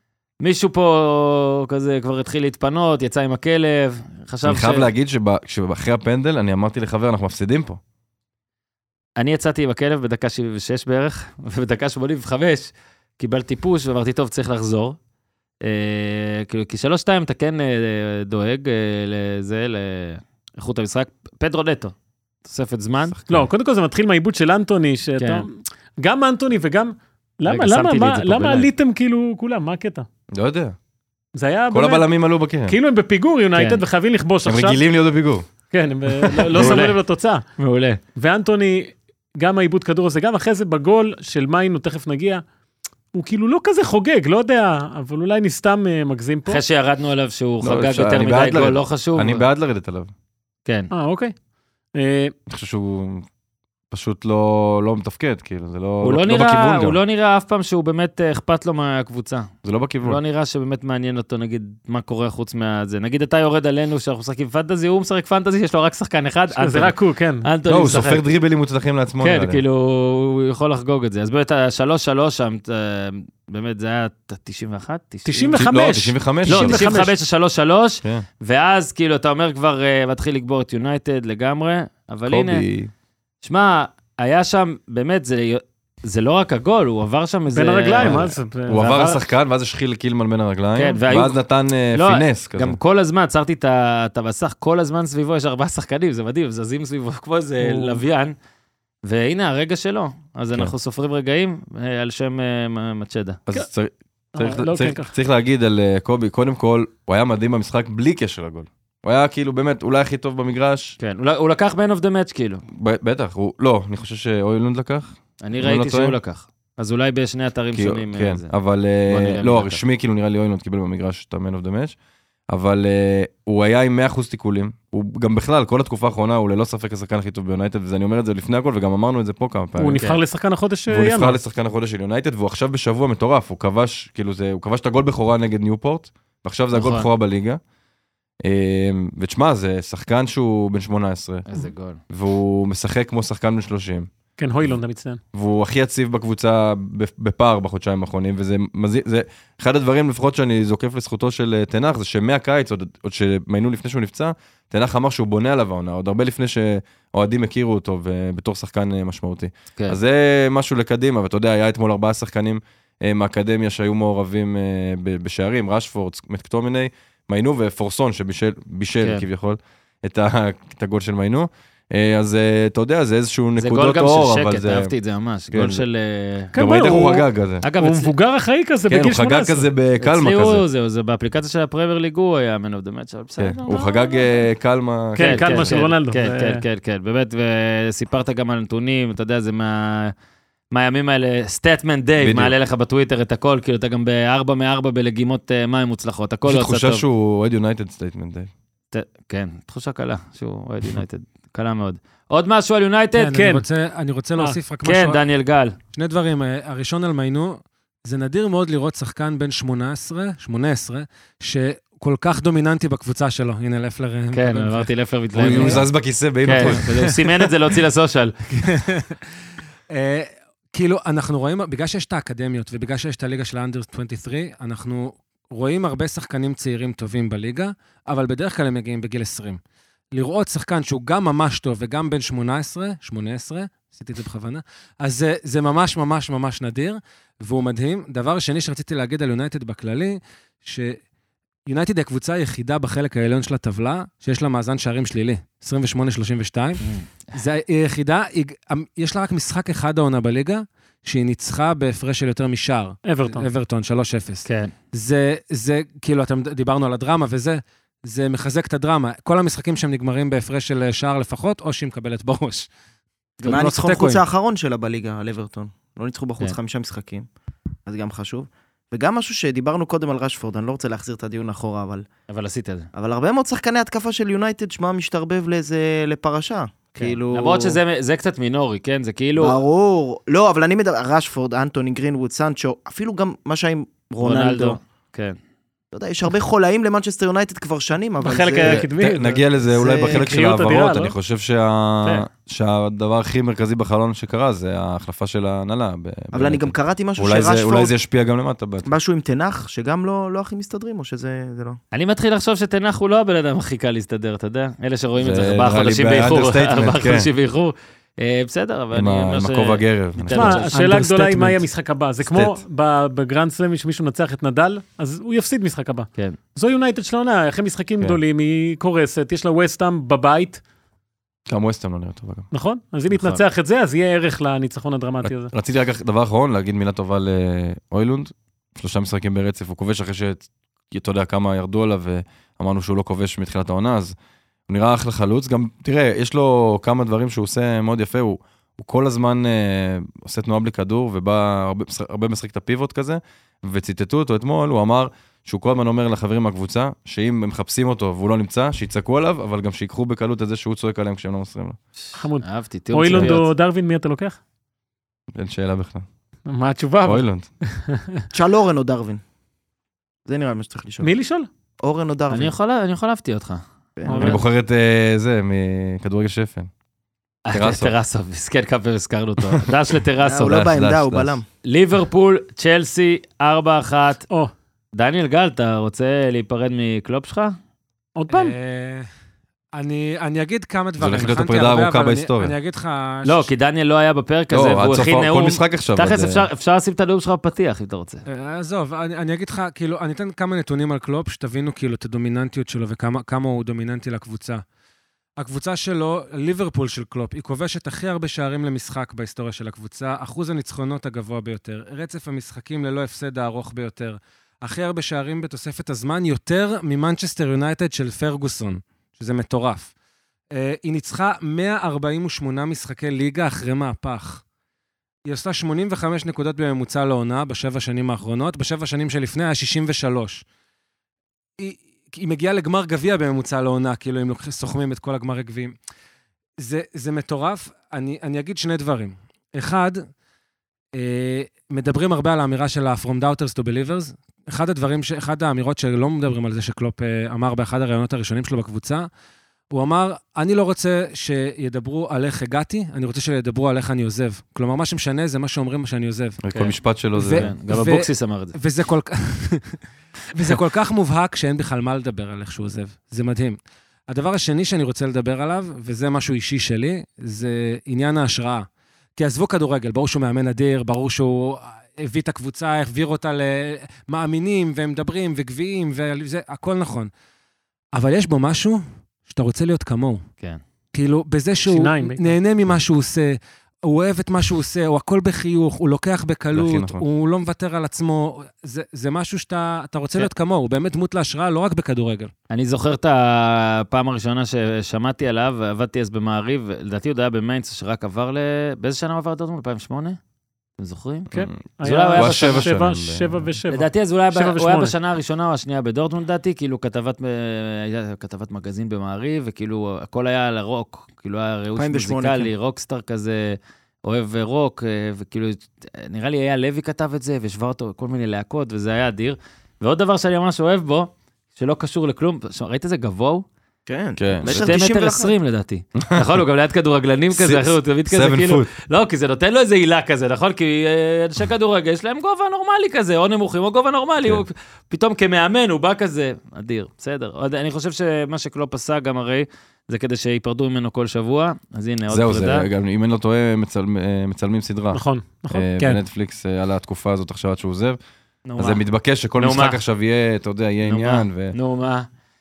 מישהו פה כזה כבר התחיל להתפנות, יצא עם הכלב, חשב אני ש... חייב להגיד שאחרי הפנדל, אני אמרתי לחבר, אנחנו מפסידים פה. אני יצאתי עם הכלב בדקה 76 בערך, ובדקה 85 קיבלתי פוש ואמרתי, טוב, צריך לחזור. אה, כאילו, כי שלוש שתיים אתה כן אה, דואג אה, לזה, לאיכות המשחק. פדרו נטו, תוספת זמן. לא, קודם כל זה מתחיל מהעיבוד של אנטוני, שאתה... כן. גם אנטוני וגם... למה, רגע, למה, שמתי לי מה- את זה פה למה בלייב. עליתם כאילו כולם? מה הקטע? לא יודע. זה היה כל באמת... הבלמים עלו בקרן. כאילו הם בפיגור כן. יונייטד וחייבים לכבוש הם עכשיו. רגילים להיות בפיגור. כן, הם אה, לא- לא שמו מעולה. לב לתוצאה. מעולה. ואנטוני, גם העיבוד כדור הזה, גם אחרי זה בגול של מיינו, תכף נגיע, הוא כאילו לא כזה חוגג, לא יודע, אבל אולי אני סתם אה, מגזים פה. אחרי שירדנו עליו שהוא לא, חגג אפשר, יותר אני מדי בעד גול, לרדת. לא חשוב. אני בעד לרדת עליו. כן. אה, אוקיי. אה, אני חושב שהוא פשוט לא לא מתפקד, כאילו, זה לא הוא לא לא בכיוון נראה, גם. הוא לא נראה אף פעם שהוא באמת אה, אכפת לו מהקבוצה. זה לא הוא לא בכיוון. נראה שבאמת מעניין אותו, נגיד, מה קורה חוץ מהזה. נגיד אתה יורד עלינו שאנחנו משחקים פנטזי, הוא משחק פנטזי, יש לו רק שחקן אחד, זה אנטוני. רק הוא, כן. לא, אנטוני הוא משחק. סופר דריבלים מוצלחים לעצמו. נראה כן, לי. כאילו, הוא יכול לחגוג את זה. אז באמת, השלוש-שלוש שם, אה, באמת, זה היה ת- 91? 90? 95. לא, 95. לא, 95. 95, השלוש-שלוש, כן. ואז כאילו, אתה אומר כבר, אה, מתחיל לגבור את יונייטד לגמרי, אבל הנה, קובי. שמע, היה שם, באמת, זה... זה לא רק הגול, הוא עבר שם איזה... בין הרגליים, אה, מה זה? הוא ועבר- עבר לשחקן, ואז השחיל קילמן בין כן, הרגליים, והיו- ואז נתן אה, לא, פינס כזה. גם כל הזמן, עצרתי את ה- את המסך, כל הזמן סביבו יש ארבעה שחקנים, זה מדהים, זזים סביבו כמו איזה הוא- לוויין. והנה הרגע שלו, אז כן. אנחנו סופרים רגעים אה, על שם אה, מ- מצ'דה. אז כן. צריך- צריך- אבל לא, צריך- כן, ככה. צריך להגיד על אה, קובי, קודם כל, הוא היה מדהים במשחק בלי קשר לגול. הוא היה כאילו באמת אולי הכי טוב במגרש, כן, הוא, הוא לקח man of the match כאילו. ב- בטח, הוא, לא, אני חושב שאוילונד לקח, אני לא ראיתי שהוא טועה? לקח. אז אולי בשני אתרים כי- שונים. אה, כן, זה. אבל בוא אה, נראה מי לא, לקח. הרשמי כאילו נראה לי אוילונד קיבל במגרש את ה-Man of the Match, אבל אה, הוא היה עם 100% תיקולים, הוא גם בכלל, כל התקופה האחרונה הוא ללא ספק השחקן הכי טוב ביונייטד, ואני אומר את זה לפני הכל, וגם אמרנו את זה פה כמה פעמים. הוא נבחר לשחקן החודש אה, כן. אה, והוא נבחר ינואר. לשחקן החודש של יונייטד, והוא עכשיו בשבוע מטורף, הוא כבש, כאילו זה, הוא כבש את הגול בכורה נגד ניופורט, ועכשיו זה הגול נכון. בכורה בליגה. אה, ותשמע, זה שחקן שהוא בן 18, איזה גול. והוא משחק כמו שחקן בן 30, כן, הוילונד המצטיין. והוא הכי יציב בקבוצה ב- בפער בחודשיים האחרונים, וזה מזיע, זה אחד הדברים לפחות שאני זוקף לזכותו של אה, תנח, זה שמהקיץ, עוד, עוד שמיינו לפני שהוא נפצע, תנח אמר שהוא בונה עליו העונה, עוד הרבה לפני שאוהדים הכירו אותו ו- בתור שחקן אה, משמעותי. כן. אז זה משהו לקדימה, ואתה יודע, היה אתמול ארבעה שחקנים אה, מהאקדמיה שהיו מעורבים אה, ב- בשערים, רשפורד, מקטומיני, מיינו ופורסון, שבישל בישל, כן. כביכול את, ה, את הגול של מיינו. אה, אז אה, אתה יודע, זה איזשהו זה גול נקודות גם אור, של אבל שקט, זה... אהבתי את זה ממש. כן, גול זה- של... אה, כן, גם ראית איך הוא- הוא חגג כזה. אגב, הוא אצלי- מבוגר אחראי כזה כן, בגיל הוא חגג 18. כזה בקלמה אצלי הוא, כזה. זהו, זה באפליקציה של הפרמייר ליג, הוא היה man of the match, אבל בסדר. כן, הוא לא- חגג אה, קלמה. כן, קלמה של רונלדו. אה. כן, זה- כן, כן, כן, באמת, וסיפרת גם על נתונים, אתה יודע, זה מה... מהימים האלה, סטטמן דיי, בדיוק. מעלה לך בטוויטר את הכל, כאילו אתה גם בארבע מארבע בלגימות אה, מים מוצלחות, הכל יש לא לי עשה טוב. תחושה שהוא אוהד אה. יונייטד סטייטמנט. ת- כן, תחושה קלה, שהוא אוהד יונייטד, קלה מאוד. עוד משהו על יונייטד? כן. אני רוצה- אני רוצה מה? להוסיף רק כן, משהו. דניאל גל. שני דברים. אה, הראשון על מיינו, זה נדיר מאוד לראות שחקן בן 18, 18, שכל כך דומיננטי בקבוצה שלו. הנה, לפלר... אה, כן, מדבר. אמרתי לפר הוא נכון. מתלהב. הוא זז בכיסא באימא. כן, הוא סימן את זה להוציא לסושיאל. אה, כאילו, אנחנו רואים, בגלל שיש את האקדמיות ובגלל שיש את הליגה של האנדר 23, אנחנו רואים הרבה שחקנים צעירים טובים בליגה, אבל בדרך כלל הם מגיעים בגיל 20. לראות שחקן שהוא גם ממש טוב וגם בן 18, 18, עשיתי את זה בכוונה, אז זה, זה ממש ממש ממש נדיר, והוא מדהים. דבר שני שרציתי להגיד על יונייטד בכללי, ש... יונייטד היא הקבוצה היחידה בחלק העליון של הטבלה, שיש לה מאזן שערים שלילי, 28-32. זה היא היחידה, היא, המ- יש לה רק משחק אחד העונה בליגה, שהיא ניצחה בהפרש של יותר משער. אה, אברטון. אברטון, 3-0. כן. זה, זה, כאילו, אתם דיברנו על הדרמה וזה, זה מחזק את הדרמה. כל המשחקים שהם נגמרים בהפרש של שער לפחות, או שהיא מקבלת בראש. מה לא הניצחון צוחק, חוץ כהן. האחרון שלה בליגה, על אברטון? לא ניצחו בחוץ כן. חמישה משחקים, אז גם חשוב. וגם משהו שדיברנו קודם על רשפורד, אני לא רוצה להחזיר את הדיון אחורה, אבל אבל עשית את זה. אבל הרבה מאוד שחקני התקפה של יונייטד, שמם משתרבב לאיזה, לפרשה. כן. כאילו... למרות שזה זה קצת מינורי, כן? זה כאילו... ברור. לא, אבל אני מדבר, רשפורד, אנטוני, גרינווד, סנצ'ו, אפילו גם מה שהיה עם רונלדו. כן. לא יודע, יש הרבה חולאים למנצ'סטר יונייטד כבר שנים, אבל בחלק זה... הקדמי. ת- נגיע לזה אולי זה בחלק של קריאות אדירה, ההעברות, לא? אני חושב שה- כן. שהדבר הכי מרכזי בחלון שקרה זה ההחלפה של ההנהלה. ב- אבל אני באמת. גם קראתי משהו אולי זה- אולי שרשפורד, זה ישפיע גם למטה. בעתיד. משהו עם תנח, שגם לא לא הכי מסתדרים, או שזה זה לא. אני מתחיל לחשוב שתנח הוא לא הבן אדם הכי קל להסתדר, אתה יודע? אלה שרואים את זה זה ארבעה נראה לי חודשים ב- באיחור, understatement, ארבעה כן. חודשים באיחור. אה, בסדר, אבל עם אני... ה- מה עם ש- הכובע גרב. אני ניתן חושב. לו תשמע, השאלה הגדולה היא מה Understatement. יהיה המשחק הבא. זה כמו ב- בגרנד סלאם, שמישהו מנצח את נדל, אז הוא יפסיד משחק הבא. כן. זו יונייטד של העונה, אחרי משחקים כן. גדולים, היא קורסת, יש לה וסטאם בבית, גם ווסטהאם לא נראה טובה. גם. נכון? אז אם נכון. נתנצח את זה, אז יהיה ערך לניצחון הדרמטי הזה. רציתי רק דבר אחרון, להגיד מילה טובה לאוילונד. שלושה משחקים ברצף, הוא כובש אחרי ש... אתה יודע כמה ירדו עליו, ואמרנו שהוא לא כובש מתחילת העונה, אז הוא נראה אחלה חלוץ. גם, תראה, יש לו כמה דברים שהוא עושה מאוד יפה, הוא, הוא כל הזמן אה, עושה תנועה בלי כדור, ובא הרבה, משחק- הרבה משחק את הפיבוט כזה, וציטטו אותו אתמול, הוא אמר שהוא כל הזמן אומר לחברים מהקבוצה, שאם הם מחפשים אותו והוא לא נמצא, שיצעקו עליו, אבל גם שיקחו בקלות את זה שהוא צועק עליהם כשהם לא מוסרים לו. חמוד. אהבתי, תיאור לא, אוילונד או ציפיות. דרווין, מי אתה לוקח? אין שאלה בכלל. מה התשובה? אבל? אוילנד. תשאל אורן או דרווין. זה נראה לי מה שצריך לשאול. מי לשאול? אורן או אני דרווין. יכול- אני יכול להפתיע אותך. כן. אורן. אני בוחר את אה, זה, מכדורגל שפל. טרסו. טרסו, מסכן כמה פעמים הזכרנו אותו. דש לטרסו. הוא לא דש, בעמדה, דש, הוא דש. בלם. ליברפול, צ'לסי, 4-1. או, דניאל גל, אתה רוצה להיפרד מקלופ שלך? עוד פעם? אה, אני, אני אגיד כמה דברים. הולך להיות הכנתי הפרידה הרבה, הארוכה אבל אני- בהיסטוריה. אני אגיד לך... לא, כי דניאל לא היה בפרק הזה, לא, עד והוא סוף הכין ה- כל נאום. משחק עכשיו. תכלס, אז, אה, אפשר- אפשר לשים את הנאום שלך בפתיח, אם אתה רוצה. אה, עזוב, אני, אני אגיד לך, כאילו, אני אתן כמה נתונים על קלופ, שתבינו כאילו את הדומיננטיות שלו וכמה כמה הוא דומיננטי לקבוצה. הקבוצה שלו, ליברפול של קלופ, היא כובשת הכי הרבה שערים למשחק בהיסטוריה של הקבוצה, אחוז הניצחונות הגבוה ביותר, רצף המשחקים ללא הפסד הארוך ביותר, הכי הרבה שערים בתוספת הזמן, יותר ממנצ'סטר יונייטד של פרגוסון, שזה מטורף. אה, היא ניצחה 148 משחקי ליגה אחרי מהפך. היא עושה 85 נקודות בממוצע לעונה בשבע שנים האחרונות, בשבע שנים שלפני היה 63. היא, היא מגיעה לגמר גביע בממוצע לעונה, כאילו אם לוקח- סוכמים את כל הגמר הגביעים. זה, זה מטורף. אני, אני אגיד שני דברים. אחד, אה, מדברים הרבה על האמירה של ה-From Doubters to Believers. אחד הדברים, ש, אחד האמירות שלא מדברים על זה שקלופ אה, אמר באחד הראיונות הראשונים שלו בקבוצה, הוא אמר, אני לא רוצה שידברו על איך הגעתי, אני רוצה שידברו על איך אני עוזב. כלומר, מה שמשנה זה מה שאומרים שאני עוזב. כל משפט שלו ו- זה... כן, גם אבוקסיס אמר את זה. וזה כל, כך- וזה כל כך מובהק שאין בכלל מה לדבר על איך שהוא עוזב. זה מדהים. הדבר השני שאני רוצה לדבר עליו, וזה משהו אישי שלי, זה עניין ההשראה. כי עזבו כדורגל, ברור שהוא מאמן אדיר, ברור שהוא הביא את הקבוצה, העביר אותה למאמינים, והם מדברים, וגביעים, וזה, הכל נכון. אבל יש בו משהו שאתה רוצה להיות כמוהו. כן. כאילו, בזה שהוא שיניים, בעיקר. נהנה ממה שהוא עושה, הוא אוהב את מה שהוא עושה, הוא הכל בחיוך, הוא לוקח זה בקלות, הכי נכון. הוא לא מוותר על עצמו. זה, זה משהו שאתה אתה רוצה כן. להיות כמוהו, הוא באמת דמות להשראה, לא רק בכדורגל. אני זוכר את הפעם הראשונה ששמעתי עליו, עבדתי אז במעריב, לדעתי עוד היה במיינדס שרק עבר ל... באיזה שנה הוא עבר לדורטמונד? 2008? אתם זוכרים? כן. אה, אז אולי הוא היה היה בשבע בשבע- שנים. שבע ושבע. לדעתי אז הוא היה ב- שבע הוא היה ושמונה. בשנה הראשונה או השנייה בדורטמונד, לדעתי, כאילו כתבת, אה, הייתה כתבת מגזין במעריב, וכאילו הכל היה על הרוק, כאילו היה ראות 2008, כן. מוזיקלי, רוקסטאר כזה, אוהב אה, רוק, אה, וכאילו, אה, נראה לי אייל לוי כתב את זה, והשווה אותו לכל מיני להקות, וזה היה אדיר. ועוד דבר שאני ממש אוהב בו, שלא קשור לכלום, ש- ראית איזה גבוה הוא? כן. כן. בטח. 2 מטר 91. 20 לדעתי. נכון, הוא גם ליד כדורגלנים כזה, אחי, הוא תמיד כזה, Seven כאילו... foot. לא, כי זה נותן לו איזה עילה כזה, נכון? כי אה, אנשי כדורגל יש להם גובה נורמלי כזה, או נמוכים או גובה נורמלי. כן. הוא פתאום כמאמן הוא בא כזה, אדיר, בסדר. עוד- אני חושב שמה שקלופ עשה גם הרי, זה כדי שיפרדו ממנו כל שבוע, אז הנה עוד זהו, זה, פרידה. גם אם אני לא טועה, הם מצלמ- אה, מצלמים סדרה. נכון, נכון. אה, כן. בנטפליקס אה, על התקופה הזאת עכשיו עד שהוא עוזב. נו, אז מה? זה מתבקש שכל נו, משחק מה? עכשיו יהיה, אתה יודע, יהיה נו, מה? עניין. ו- נו מה.